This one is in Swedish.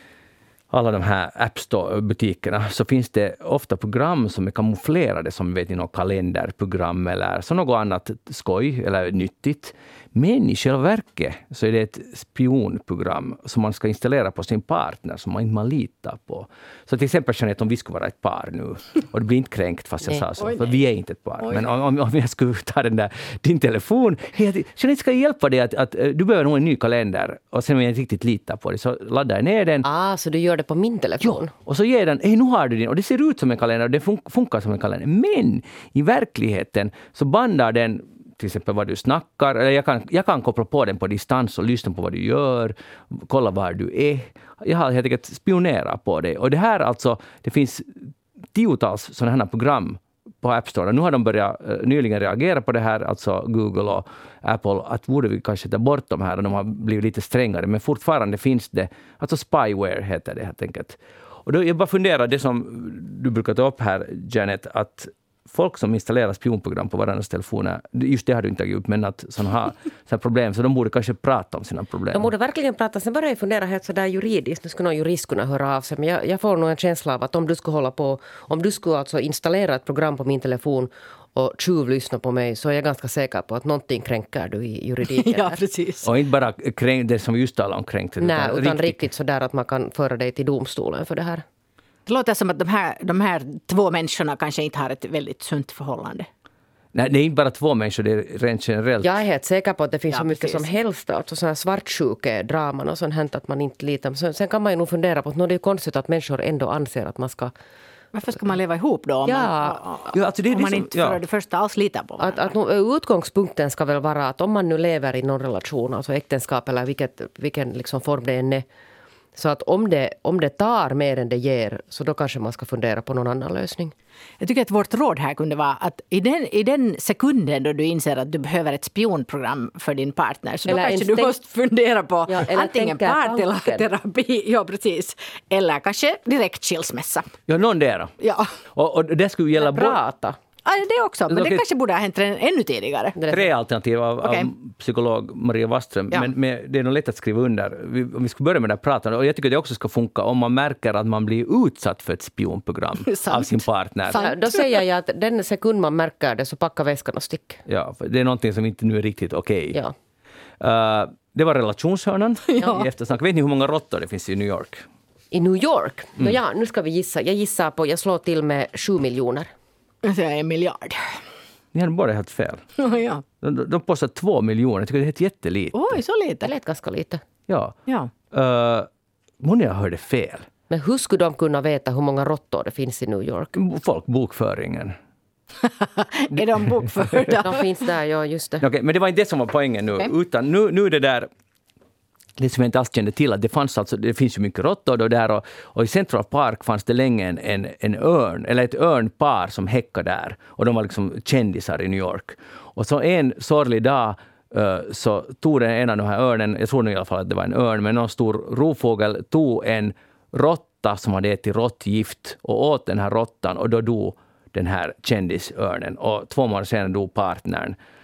alla de här App Store-butikerna så finns det ofta program som är kamouflerade som vet ni, något kalenderprogram eller så något annat skoj eller nyttigt. Men i själva verket så är det ett spionprogram som man ska installera på sin partner som man inte man litar på. Så till exempel Jeanette, om vi skulle vara ett par nu och det blir inte kränkt fast jag Nej. sa så, Oj, för nej. vi är inte ett par. Men om, om, jag skulle ta den där, din telefon, hej, Jeanette ska jag hjälpa dig att, att eh, du behöver nog en ny kalender och sen om jag inte riktigt litar på dig så laddar jag ner den Ah, så du gör det på min telefon? och så ger den, hej nu har du din, och det ser ut som en kalender och det fun- funkar som en kalender. Men i verkligheten så bandar den till exempel vad du snackar, eller jag kan, jag kan koppla på den på distans och lyssna på vad du gör, kolla var du är. Jag har helt enkelt spionerat på dig. Och det här alltså, det finns tiotals sådana här program på App Store. Nu har de börjat eh, nyligen reagera på det här, alltså Google och Apple, att borde vi kanske ta bort de här och de har blivit lite strängare, men fortfarande finns det, alltså spyware heter det helt enkelt. Och då, jag bara funderar, det som du brukar ta upp här, Janet, att folk som installerar spionprogram på varandras telefoner, just det har du inte tagit upp, men att sådana har såna problem, så de borde kanske prata om sina problem. De borde verkligen prata. Sen började jag fundera helt sådär juridiskt. Nu skulle någon jurist kunna höra av sig. Men jag, jag får nog en känsla av att om du skulle hålla på... Om du skulle alltså installera ett program på min telefon och tjuvlyssna på mig så är jag ganska säker på att någonting kränker du i juridiken. Ja, precis. Och inte bara kränk, det som vi just talade om kränkt, Nej, utan riktigt sådär att man kan föra dig till domstolen för det här. Det låter som att de här, de här två människorna kanske inte har ett väldigt sunt förhållande. Nej, det är inte bara två människor, det är rent generellt. Jag är helt säker på att det finns Ja, så mycket precis. som helst. Alltså sådana svartsjukedraman och sånt hänt att man inte litar. Sen, sen kan man ju nog fundera på att nå, det är konstigt att människor ändå anser att man ska Varför ska man leva ihop då? Om Ja. man, Ja, alltså det är om man liksom- inte ja. för det första alls litar på Att, varandra. att nog, utgångspunkten ska väl vara att om man nu lever i någon relation, alltså äktenskap eller vilket, vilken liksom form det än är. Så att om det, om det tar mer än det ger, så då kanske man ska fundera på någon annan lösning. Jag tycker att vårt råd här kunde vara att i den, i den sekunden då du inser att du behöver ett spionprogram för din partner så då Eller kanske du tänk- måste fundera på Ja, eller antingen parterapi, ja precis, eller kanske direkt skilsmässa. Ja, någon där. Ja, Och, och det skulle gälla Prata. Ja det också. Men det kanske borde ha hänt än- ännu tidigare. Tre alternativ av, Okej. av psykolog Maria Wastström. Ja. Men med, det är nog lätt att skriva under. Vi, om vi ska börja med det här pratandet. Och jag tycker det också ska funka om man märker att man blir utsatt för ett spionprogram av sin partner. Sant. Ja, Då säger jag att den sekund man märker det så packa väskan och stick. Ja, det är någonting som inte nu är riktigt okej. Ja. Eh, det var relationshörnan i eftersnack. Vet ni hur många råttor det finns i New York? I New York? Mm. Ja, nu ska vi gissa. Jag gissar på, jag slår till med sju miljoner. Jag säger en miljard. Ni hade bara helt fel. ja. De, de, påstår två miljoner. Jag tycker det är helt jättelite. Oj, så Det lite. lät ganska lite. Ja. Ja. Uh, Monia hörde fel. Men hur skulle de kunna veta hur många råttor det finns i New York? Folkbokföringen. Är de bokförda? De finns där, ja just det. Okej, men det var inte det som var poängen nu. Okej. Utan nu, nu är det där det som jag inte alls kände till, att det fanns alltså, det finns ju mycket råttor då där och, och i Central Park fanns det länge en, en, en örn, eller ett örnpar som häckade där. Och de var liksom kändisar i New York. Och så en sorglig dag eh, så tog den ena av de här örnen, jag tror i alla fall att det var en örn, men någon stor rovfågel tog en råtta som hade ätit råttgift och åt den här råttan och då dog den här kändisörnen. Och två månader senare dog partnern